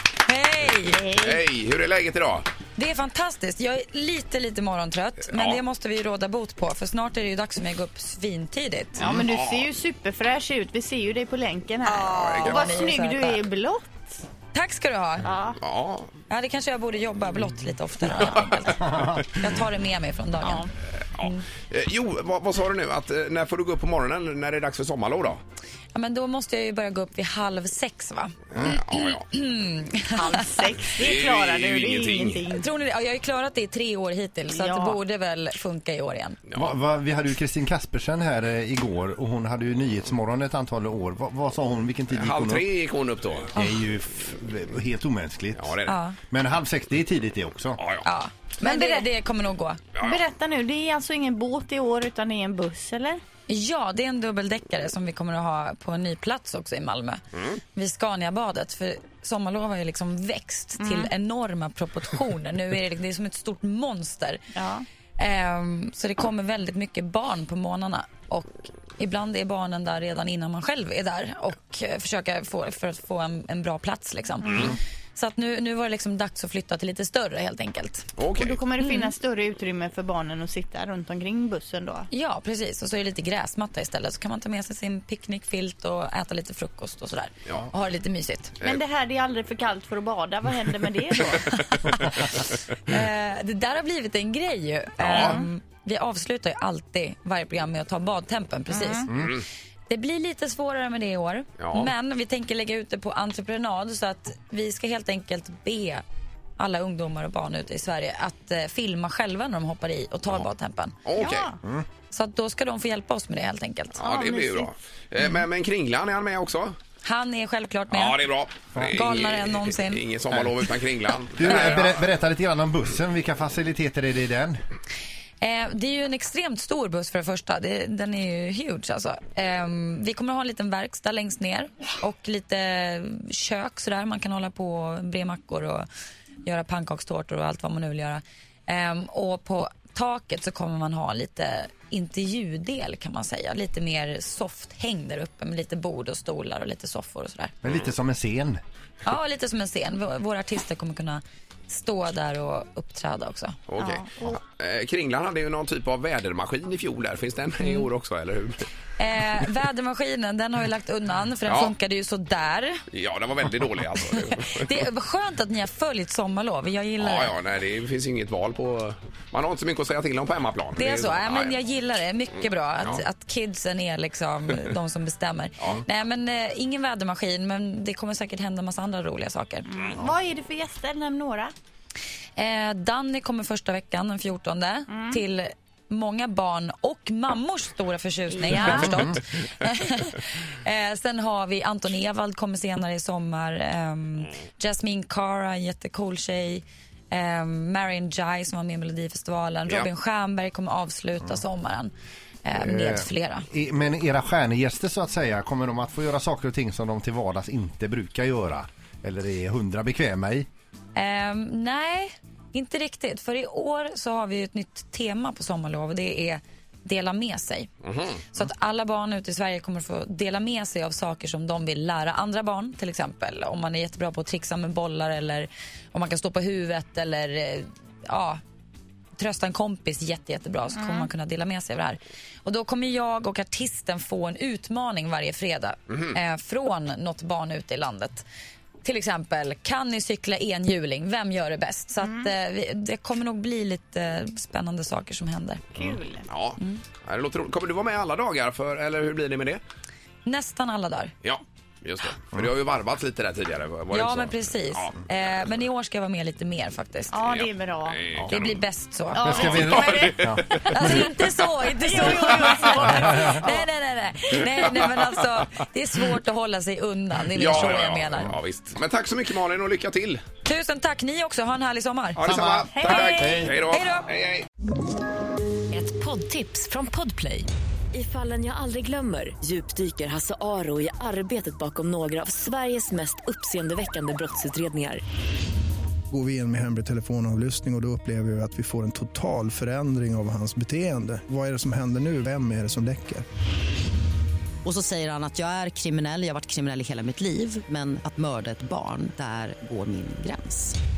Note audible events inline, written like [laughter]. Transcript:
Hej! Hej, hur är läget idag? Det är fantastiskt. Jag är lite, lite morgontrött, men Ja. det måste vi råda bot på för snart är det ju dags för mig att gå upp svintidigt. Ja, men du ser ju superfräsch ut. Vi ser ju dig på länken här. Ja, Och vad ni är snygg du söta. är i blått. Tack ska du ha. Ja, Ja, det kanske jag borde jobba blått lite oftare. helt enkelt. Jag tar det med mig från dagen. ja. Eh, Jo, vad, vad sa du nu? Att, eh, när får du gå upp på morgonen när det är dags för sommarlov då? Ja, men då måste jag ju börja gå upp vid halv sex, va? Eh, Ja, ja. Halv sex, Det är det ju- klarar du. det är ju Det är ingenting. ingenting. Tror ni det? Ja, jag har ju klarat det i tre år hittills, så att Mm. Ja. det borde väl funka i år igen. Va, va, vi hade ju Kristin Kaspersen här eh, igår och hon hade ju Nyhetsmorgon ett antal år. Va, vad sa hon? Vilken tid gick Halv hon tre upp? gick hon upp då. Det är ju f- helt omänskligt. Ja, det är det. Ja. Men halv sex, det är tidigt det också. Ja, ja. Ja. Men det, det kommer nog gå. Berätta nu, det är alltså ingen båt i år utan det är en buss eller? Ja, det är en dubbeldäckare som vi kommer att ha på en ny plats också i Malmö. Vid Scaniabadet. För sommarlov har ju liksom växt till enorma proportioner. Nu är det, det är som ett stort monster. Ja. Ehm, så det kommer väldigt mycket barn på morgnarna. Och ibland är barnen där redan innan man själv är där och eh, försöker få, för att få en, en bra plats. Liksom. Så att nu, nu var det liksom dags att flytta till lite större helt enkelt. Och Okej. då kommer det finnas större utrymme för barnen att sitta runt omkring bussen då. Ja, precis. Och så är det lite gräsmatta istället. Så kan man ta med sig sin picknickfilt och äta lite frukost och sådär. Ja. Och ha det lite mysigt. Men det här det är alldeles för kallt för att bada. Vad händer med det då? Mm. Eh, det där har blivit en grej ju. Ehm, vi avslutar ju alltid varje program med att ta badtempen, precis. Det blir lite svårare med det i år. Mm. Ja. Men vi tänker lägga ut det på entreprenad så att vi ska helt enkelt be alla ungdomar och barn ute i Sverige att eh, filma själva när de hoppar i och tar badtempen. Okej. Ja. Så att då ska de få hjälpa oss med det helt enkelt. Ja, det blir ju bra. Eh, Men, men Kringlan, är han med också? Han är självklart med. Ja, det är bra. Det är Galnare inget- än någonsin. Inget sommarlov utan Kringlan. Du, eh, berä, berätta lite grann om bussen. Vilka faciliteter är det i den? Eh, det är ju en extremt stor buss för det första. Det, den är ju huge alltså. Eh, vi kommer ha en liten verkstad längst ner och lite kök sådär. Man kan hålla på och bre mackor och göra pannkakstårtor och allt vad man nu vill göra. Eh, och på taket så kommer man ha lite intervjudel kan man säga. Lite mer soft häng där uppe med lite bord och stolar och lite soffor och sådär. Men lite som en scen. Ja, lite som en scen. V- Våra artister kommer kunna stå där och uppträda också. Okej. Eh, Kringlan hade ju någon typ av vädermaskin i fjol där. Finns den i år också, eller hur? Eh, vädermaskinen, den har vi lagt undan för den Ja. funkade ju sådär. Ja, den var väldigt dålig [laughs] alltså. Det är skönt att ni har följt sommarlov. Jag gillar Ja, det. ja, nej, det finns ju inget val på... Man har inte så mycket att säga till om på hemmaplan. Det är så. Nej, men jag Nej. gillar det. Mycket bra att, Ja. att kidsen är liksom de som bestämmer. Nej, men eh, ingen vädermaskin, men det kommer säkert hända massa andra roliga saker. Vad är det för gäster? Nämn några. Eh, Danny kommer första veckan, den 14, till många barn och mammors stora förtjusning har jag förstått. eh, sen har vi Anton Ewald kommer senare i sommar. ehm, Jasmine Cara, en jättecool tjej. Um, Marion Jai som var med i Melodifestivalen. Ja. Robin Stjernberg kommer avsluta sommaren eh, med flera. I- Men era stjärngäster så att säga, kommer de att få göra saker och ting som de till vardags inte brukar göra? Eller är hundra bekväma i? Ehm, nej, inte riktigt. För i år så har vi ju ett nytt tema på sommarlov och det är dela med sig. Så att alla barn ute i Sverige kommer få dela med sig av saker som de vill lära andra barn. Till exempel om man är jättebra på att trixa med bollar eller om man kan stå på huvudet eller eh, ja, trösta en kompis jätte, jättebra så Mm. kommer man kunna dela med sig av det här. Och då kommer jag och artisten få en utmaning varje fredag Mhm. eh, från något barn ute i landet. Till exempel, kan ni cykla enhjuling? Vem gör det bäst? Så Mm. att, eh, vi, det kommer nog bli lite eh, spännande saker som händer. Kul. Ja. Mm. Ja, Det låter roligt. Kommer du vara med alla dagar, för, eller hur blir det med det? Nästan alla dagar. Ja, just det. För det har ju varvats lite där tidigare. Var det inte Ja, så? men precis. Ja. Eh, men i år ska jag vara med lite mer faktiskt. Ja, det är bra. Det är Det kanon. blir bäst så. Ja, ska vi vi- tycker med det. Alltså inte så, inte så. nej, nej, nej, nej. nej, nej men alltså, det är svårt att hålla sig undan. Det är mer så jag menar. Ja, visst. Men tack så mycket Malin och lycka till. Tusen tack. Ni också. Ha en härlig sommar. Ja, detsamma. Samma. Tack, tack. Hej. Hej då. Hej då. Hej, hej. Ett poddtips från Podplay. I fallen jag aldrig glömmer djupdyker Hasse Aro i arbetet bakom några av Sveriges mest uppseendeväckande brottsutredningar. Går vi in med hemlig telefonavlyssning och, och då upplever vi att vi får en total förändring av hans beteende. Vad är det som händer nu? Vem är det som läcker? Och så säger han att jag är kriminell, jag har varit kriminell i hela mitt liv men att mörda ett barn, där går min gräns.